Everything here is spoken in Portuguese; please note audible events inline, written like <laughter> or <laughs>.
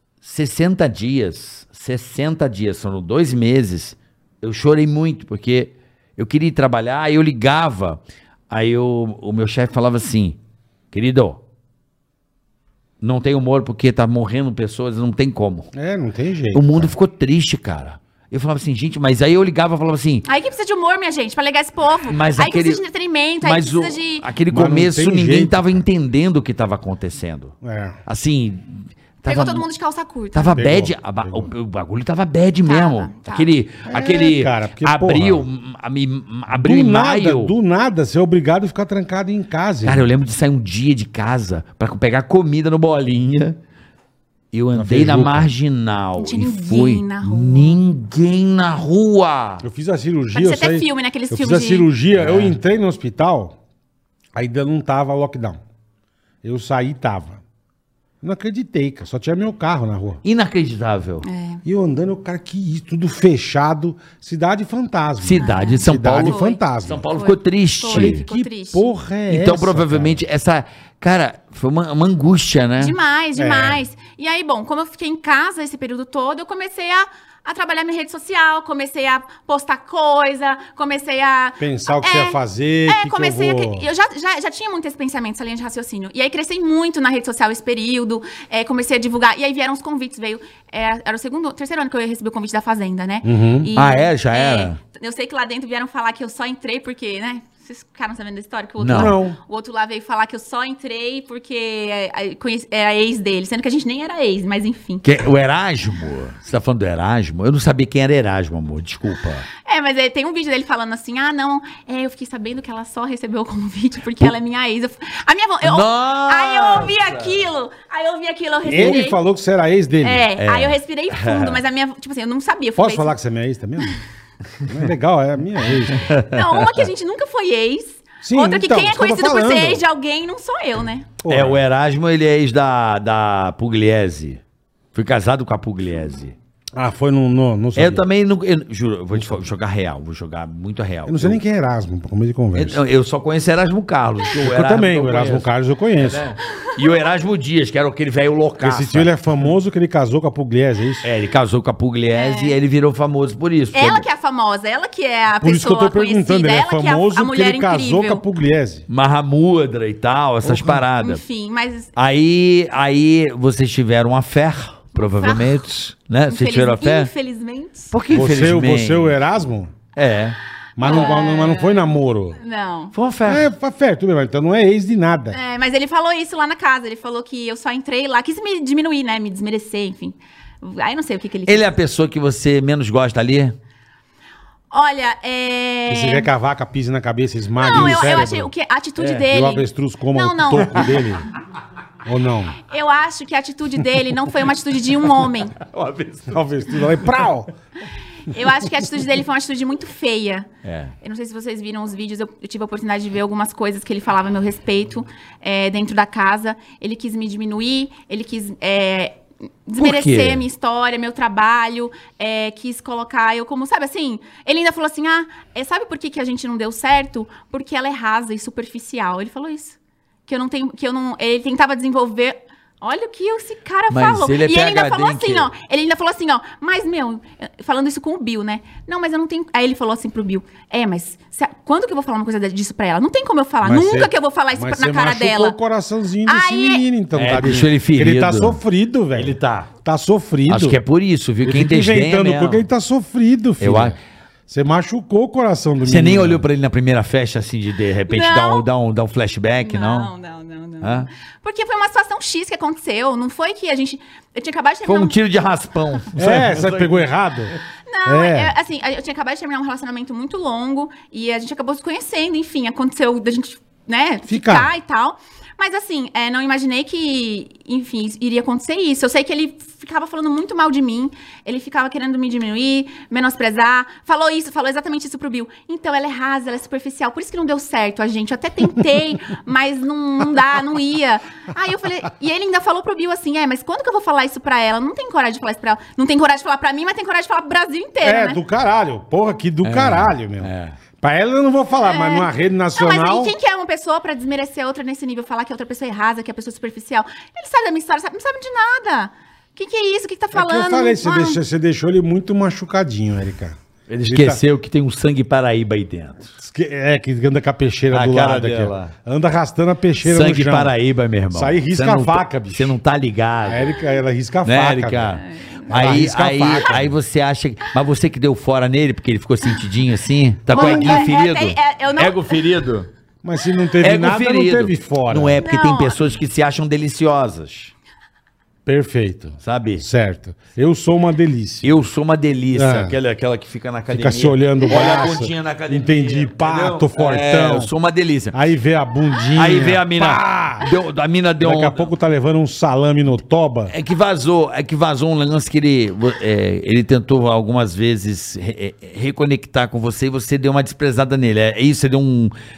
60 dias, 60 dias, foram dois meses. Eu chorei muito, porque eu queria ir trabalhar, aí eu ligava. Aí eu- o meu chefe falava assim, querido, não tem humor porque tá morrendo pessoas, não tem como. É, não tem jeito. O mundo ficou triste, cara. Eu falava assim, gente, mas aí eu ligava e falava assim, Aí que precisa de humor, minha gente, pra ligar esse povo. Mas aí aquele- que precisa de entretenimento, então aí que mas o- precisa de. aquele Mas não começo tem ninguém jeito, tava entendendo o que tava acontecendo. É. Assim, tava Pegou todo mundo de calça curta. Tava Pegou, bad, a ba- pegou. O, o bagulho tava bad mesmo. tava. É, Aquele, aquele cara, porque, abril, porra, m- a- me- abril e do nada, maio. do nada, você é obrigado a ficar trancado em casa. Cara, eu lembro de sair um dia de casa pra pegar comida no bolinha. Eu andei na, Feijuca. marginal Não tinha e ninguém fui na rua. ninguém na rua. Eu fiz a cirurgia. Parecia eu até saí- filme, né? Aqueles eu filmes fiz a de- cirurgia, eu É. entrei no hospital, ainda não tava lockdown. Eu saí e tava. Não acreditei, cara. Só tinha meu carro na rua. Inacreditável. É. E eu andando, eu, cara, que isso, tudo fechado. Cidade fantasma. Cidade de São Cidade Paulo. Foi. fantasma. São Paulo Foi. ficou triste. Foi. Que Ficou triste. porra é Então, essa, provavelmente, essa. Cara, foi uma, uma angústia, né? Demais, É. demais. E aí, bom, como eu fiquei em casa esse período todo, eu comecei a, a trabalhar minha rede social, comecei a postar coisa, comecei a. Pensar o que você ia fazer, É, que que comecei eu a. vou- que- Eu já, já, já tinha muito esse pensamento, essa linha de raciocínio. E aí cresci muito na rede social esse período, é, comecei a divulgar. E aí vieram os convites, veio. Era, era o segundo, terceiro ano que eu recebi o convite da Fazenda, né? Uhum. E- Ah, é? Já era? Eu sei que lá dentro vieram falar que eu só entrei porque, né? Vocês ficaram sabendo da história? Que o outro Não. Lá, Não. O outro lá veio falar que eu só entrei porque é, é, conheci- era ex dele, sendo que a gente nem era ex, mas enfim. Que- o Erasmo? Você tá falando do Erasmo? Eu não sabia quem era Erasmo, amor. Desculpa. É, mas é, tem um vídeo dele falando assim: ah, não, é, eu fiquei sabendo que ela só recebeu o convite porque ela é minha ex. Eu f- a minha. vo- Eu, Nossa! Aí eu ouvi aquilo, aí eu ouvi aquilo, eu respirei. Ele falou que você era ex dele. É, aí eu respirei <laughs> fundo, mas a minha. Tipo assim, eu não sabia. eu Posso falei falar que você é minha ex também? Não é legal, é a minha ex. assim, Não, uma que a gente nunca foi ex. Sim, outra que então, quem é isso que eu tô conhecido por ser falando. ex de alguém não sou eu, né? Porra. É, o Erasmo, ele é ex da, da Pugliese. Fui casado com a Pugliese. Ah, foi no. no, no Eu também não. eu- juro, eu vou te fa- jogar real, vou jogar muito real. Eu não sei nem quem é Erasmo, pra começo de Eu, conversa. eu- eu só conheço Erasmo Carlos. que o Eu, Erasmo também, eu o Erasmo conheço. É, né? Carlos eu conheço. E o Erasmo Dias, que era aquele velho loucaço. Esse tio ele é famoso que ele casou com a Pugliese, é isso? É, ele casou com a Pugliese e ele virou famoso por isso. É. Ela Porque- que é a famosa, ela que é a Por isso que eu pessoa tô perguntando, conhecida, ele é ela que é a, famoso a porque mulher ele casou incrível. com a Pugliese. Marramudra e tal, essas Uhum. paradas. Enfim, mas Aí, aí vocês tiveram uma fé, provavelmente, né? Vocês infeliz- tiveram a fé? infelizmente, Porque Você, você é o Erasmo? É. Mas não, mas não foi namoro. não. Foi uma fé. É, tá certo, tudo bem, mas então não é ex de nada. É, mas ele falou isso lá na casa, ele falou que eu só entrei lá, quis me diminuir, né, me desmerecer, enfim. Aí não sei o que, que ele... Ele é a pessoa que você menos gosta ali? Olha, Que é... Você quer que a vaca pise na cabeça, esmague Não, no eu, eu cérebro? achei o que a atitude É, E dele... o avestruz coma Não, o não. toco dele? Ou não? Eu acho que a atitude dele não foi uma atitude de um homem. O avestruz vai, prau! Eu acho que a atitude dele foi uma atitude muito feia. É. Eu não sei se vocês viram os vídeos, eu, eu tive a oportunidade de ver algumas coisas que ele falava a meu respeito é, dentro da casa. Ele quis me diminuir, ele quis é, Por quê? desmerecer minha história, meu trabalho, é, quis colocar eu como, sabe assim? Ele ainda falou assim: ah, é, sabe por que, que a gente não deu certo? Porque ela é rasa e superficial. Ele falou isso. Que eu não tenho. Que eu não. Ele tentava desenvolver. Olha o que esse cara Mas falou. ele é e ele ainda PhD falou em quê? assim, ó. Ele ainda falou assim, ó. Mas, meu, falando isso com o Bill, né? Não, mas eu não tenho. Aí ele falou assim pro Bill: É, mas se a- quando que eu vou falar uma coisa disso pra ela? Não tem como eu falar. Mas Nunca cê- que eu vou falar isso mas pra- cê na cara machucou dela. o coraçãozinho desse Aí- menino, então, É, tadinho. deixou ele ferido. Ele tá sofrido, velho. Ele tá. Tá sofrido. Acho que é por isso, viu? Ele Quem é fica desdenha inventando mesmo. porque ele tá sofrido, filho. Eu acho- Você machucou o coração do Você nem menino. né? olhou pra ele na primeira festa, assim, de de repente Não. dar um, dar um, dar um flashback, não? Não, não, não, não. Hã? Porque foi uma situação X que aconteceu. Não foi que a gente. Eu tinha acabado de Foi terminar. um um- tiro de <laughs> raspão. É, você pegou errado. Não, É. é, assim, eu tinha acabado de terminar um relacionamento muito longo e a gente acabou se conhecendo, enfim, aconteceu da gente, né, Ficar. ficar, e tal. Mas assim, é, não imaginei que, enfim, isso- iria acontecer isso. Eu sei que ele ficava falando muito mal de mim, ele ficava querendo me diminuir, menosprezar. Falou isso, falou exatamente isso pro Bill. Então, ela é rasa, ela é superficial, por isso que não deu certo a gente. Eu até <laughs> tentei, mas não, não dá, não ia. Aí eu falei, e ele ainda falou pro Bill assim: é, mas quando que eu vou falar isso pra ela? Não tem coragem de falar isso pra ela. Não tem coragem de falar pra mim, mas tem coragem de falar pro Brasil inteiro. É, né? do caralho. Porra, que É, do caralho, meu. Pra ela eu não vou falar, mas numa rede É. Não, mas nacional... aí quem que é uma pessoa pra desmerecer a outra nesse nível? Falar que a outra pessoa é rasa, que a pessoa é superficial. Ele sabe da minha história, sabe- não sabe de nada. O que, que é isso? O que, que tá É que falando? eu falei, você Ah, deixou, você deixou ele muito machucadinho, Erika. Ele esqueceu que tem um sangue paraíba aí dentro. Esque- É, que anda com a peixeira A do Ah, cara lado aqui. ó. dela. Anda arrastando a peixeira no sangue chão. paraíba, meu irmão. Sai e risca Você não a faca, tá- bicho. Você não tá ligado. A Erika, ela risca a né, faca. Erika? velho. Ela Aí, risca a aí, faca. aí você acha. que- Mas você que deu fora nele, porque ele ficou sentidinho assim? Tá com o Mano, eguinho é- é ferido? até- é- eu não- Ego ferido? Mas se não teve Ego nada, ferido. não teve fora. Não é, porque Não. tem pessoas que se acham deliciosas, Perfeito. sabe? Certo. Eu sou uma delícia. Eu sou uma delícia. É. Aquela, aquela que fica na academia. Fica se olhando o Olha a braço, bundinha na academia. Entendi. Pá, entendeu? tô fortão. É, eu sou uma delícia. Aí vê a bundinha. Aí vem a mina. pá! Deu, a mina deu Daqui a um- pouco tá levando um salame no toba. É que vazou, é que vazou um lance que ele, vo- é, ele tentou algumas vezes re- é, reconectar com você e você deu uma desprezada nele. É isso, você deu um.